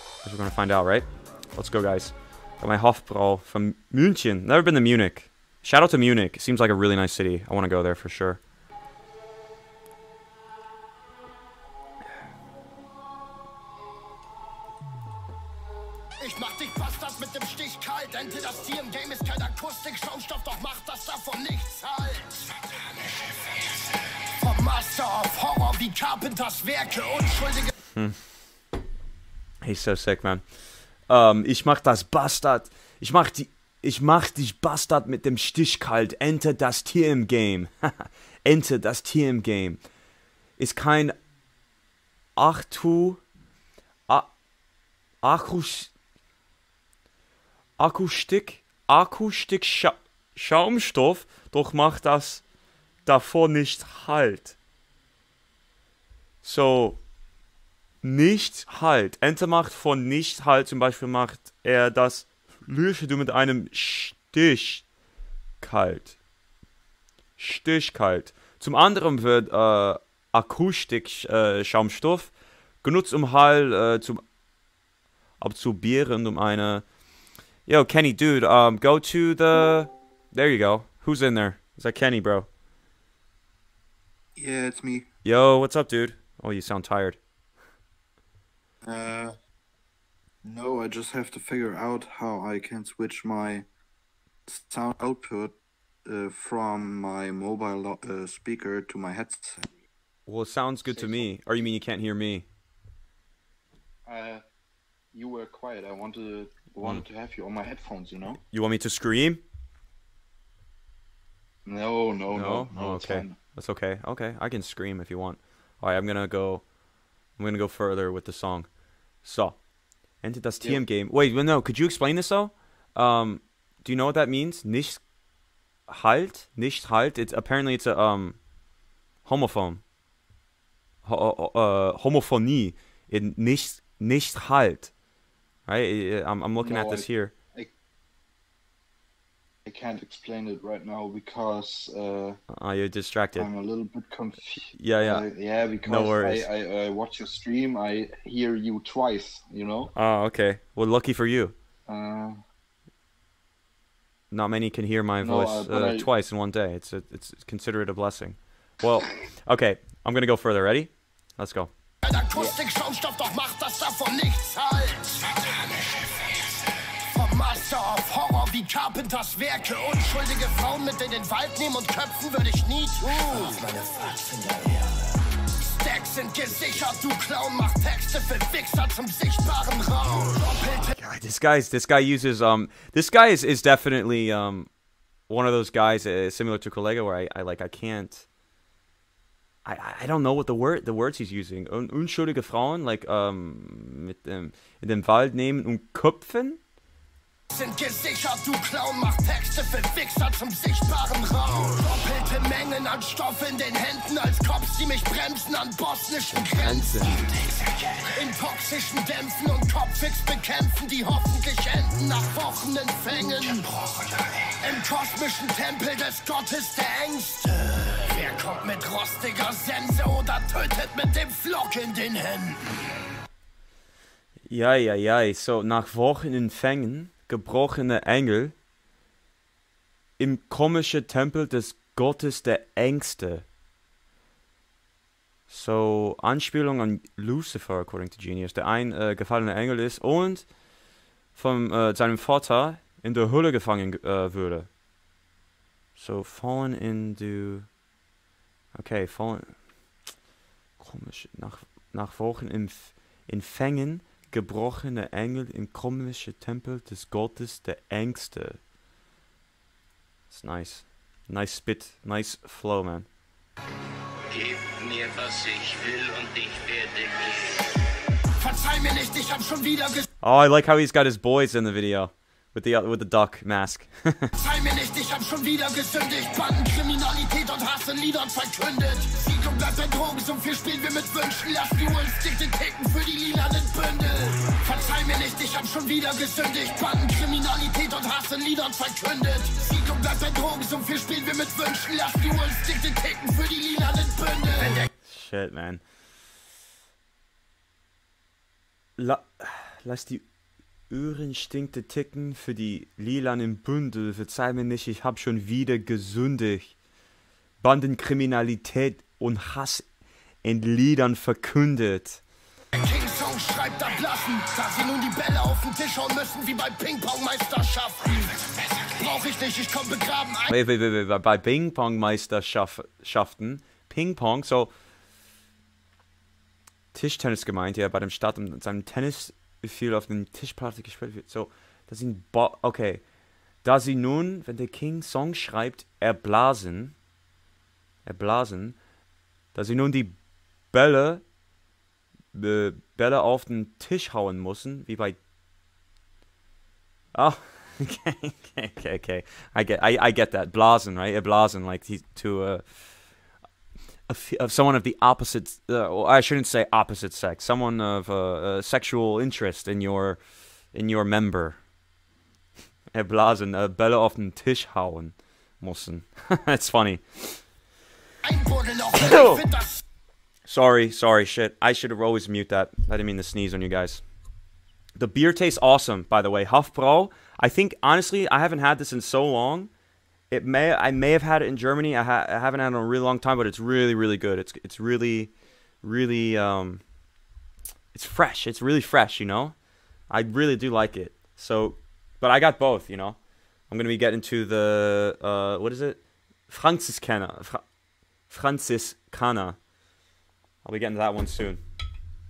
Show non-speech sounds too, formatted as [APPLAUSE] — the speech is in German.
We're gonna find out, right? Let's go, guys. Got my Hofbrau from München. Never been to Munich. Shout out to Munich. Seems like a really nice city. I want to go there for sure. Ich mach dich Bastard mit dem Stich kalt. Ente das Tier im Game ist kein Akustik-Schaumstoff, doch macht das davon nichts halt. Vom Master of Horror wie Carpenters Werke, unschuldige. He's so sick, man. Ähm, ich mach das Bastard. Ich mach die. Ich mach dich Bastard mit dem Stich kalt. Enter das Tier im Game. [LAUGHS] Enter das Tier im Game. Ist kein Achtu. A Akkus. Akustik. Akustik Scha Schaumstoff. Doch macht das davor nicht halt. So nicht halt. Enter macht von nicht halt, zum Beispiel macht er das lösche du mit einem Stich kalt. Stich kalt. Zum anderen wird äh, Akustik äh, Schaumstoff genutzt, um Hall äh, zum absorbieren, um eine. Yo, Kenny, dude, um, go to the. There you go. Who's in there? Is that Kenny, bro? Yeah, it's me. Yo, what's up, dude? Oh, you sound tired. Uh, no, I just have to figure out how I can switch my sound output uh, from my mobile lo- uh, speaker to my headset. Well, it sounds good to me. Or you mean you can't hear me? Uh, you were quiet. I wanted wanted to have you on my headphones. You know? You want me to scream? No, no, no, No? no. Oh, okay. That's okay. Okay, I can scream if you want. All right, I'm gonna go. I'm gonna go further with the song. So, enter das TM Yeah. game. Wait, no. Could you explain this though? Um, do you know what that means? Nicht halt, nicht halt. It's apparently it's a um homophone. Ho- uh, homophonie in nicht nicht halt. Right? I'm I'm looking at this I- here. I can't explain it right now because uh, Uh, you're distracted. I'm a little bit confused. Yeah, yeah. Uh, yeah, because no worries. I, I, I watch your stream. I hear you twice. You know. Oh, okay. Well, lucky for you. Uh, Not many can hear my No, voice uh, uh, I- twice in one day. It's a, it's consider it a blessing. Well, okay, I'm gonna go further. Ready? Let's go. Ein Akustik-Schaumstoff, doch macht das davon nichts halt. Vom Master of Horror wie Carpenters Werke. Unschuldige Frauen mit in den Wald nehmen und köpfen würde ich nie tun. Auf meine Pfadfinderehre. Stacks sind gesichert, du Clown. Mach Texte für Wichser zum sichtbaren Raum. God, this guy's this guy uses um this guy is, is definitely um one of those guys uh, similar to Kollega where I, I like I can't I, I- don't know what the word the words he's using. Un, unschuldige Frauen like um mit dem in den Wald nehmen und köpfen. sind gesichert, du Clown. Mach Texte für Wichser zum sichtbaren Raum. Doppelte Mengen an Stoff in den Händen, als Cops, die mich bremsen an bosnischen Grenzen. In toxischen Dämpfen und Kopfix bekämpfen, die hoffentlich enden nach Wochen in Fängen. Im kosmischen Tempel des Gottes der Ängste. Wer kommt mit rostiger Sense oder tötet mit dem Flock in den Händen? Ja, ja, ja. So, nach Wochen in Fängen, gebrochene Engel, im komischen Tempel des Gottes der Ängste. So, Anspielung an Lucifer, according to Genius, der ein äh, gefallener Engel ist und von äh, seinem Vater in der Hölle gefangen äh, würde. So, fallen into... Okay, fallen... Komisch, nach, nach Wochen in, F- in Fängen gebrochene Engel im komischen Tempel des Gottes der Ängste. It's nice. Nice spit. Nice flow, man. Gib mir, was ich will und ich werde gehen. Verzeih mir nicht, ich hab schon wieder ges Oh, I like how he's got his boys in the video. With the with the duck mask. [LAUGHS] Sei mir nicht, ich hab schon wieder gesündigt. Bandenkriminalität und Hass in Liedern verkündet. Sieg und bleibt ein Drogen, so viel spielen wir mit Wünschen. Lass die Stick den Ticken für die lilanen Bündel. Verzeih mir nicht, ich hab schon wieder gesündigt. Bandenkriminalität und Hass in Liedern verkündet. Sieg und bleibt ein Drogen, so viel spielen wir mit Wünschen. Lass die Stick den Ticken für die lilanen Bündel. Der Shit, man. La lass die Uhrenstinkte ticken für die lilanen Bündel. Verzeih mir nicht, ich hab schon wieder gesündigt. Bandenkriminalität und Hass in Liedern verkündet. King Song schreibt ablassen, da sie nun die Bälle auf den Tisch hauen müssen wie bei Ping-Pong-Meisterschaften. Brauch ich nicht, ich komm begraben ein. Wait, wait, wait. Bei Ping-Pong-Meisterschaften, Ping-Pong, so Tischtennis gemeint, ja, bei dem Start und seinem Tennis viel auf den Tischplatte gespielt wird. So, das sind Bo okay. Da sie nun, wenn der King Song schreibt, erblasen, erblasen, da sie nun die Bälle, äh, Bälle auf den Tisch hauen müssen, wie bei. Oh, [LAUGHS] okay, okay, okay, okay. I get, I, I get that. Blasen, right? Erblasen, like to uh, of, of someone of the opposite uh, well, I shouldn't say opposite sex someone of uh, sexual interest in your in your member. [LAUGHS] Erblasen äh, Bälle auf den Tisch hauen müssen. [LAUGHS] That's funny. [COUGHS] Sorry sorry shit. I should have always mute that. I didn't mean to sneeze on you guys. The beer tastes awesome by the way. Hofbrau I think honestly I haven't had this in so long it may I may have had it in Germany. I, ha- I haven't had it in a really long time, but it's really really good. It's it's really really um it's fresh. It's really fresh, you know. I really do like it. So, but I got both, you know. I'm gonna be getting to the uh what is it? Franziskaner. Fra- Franziskaner. I'll be getting to that one soon.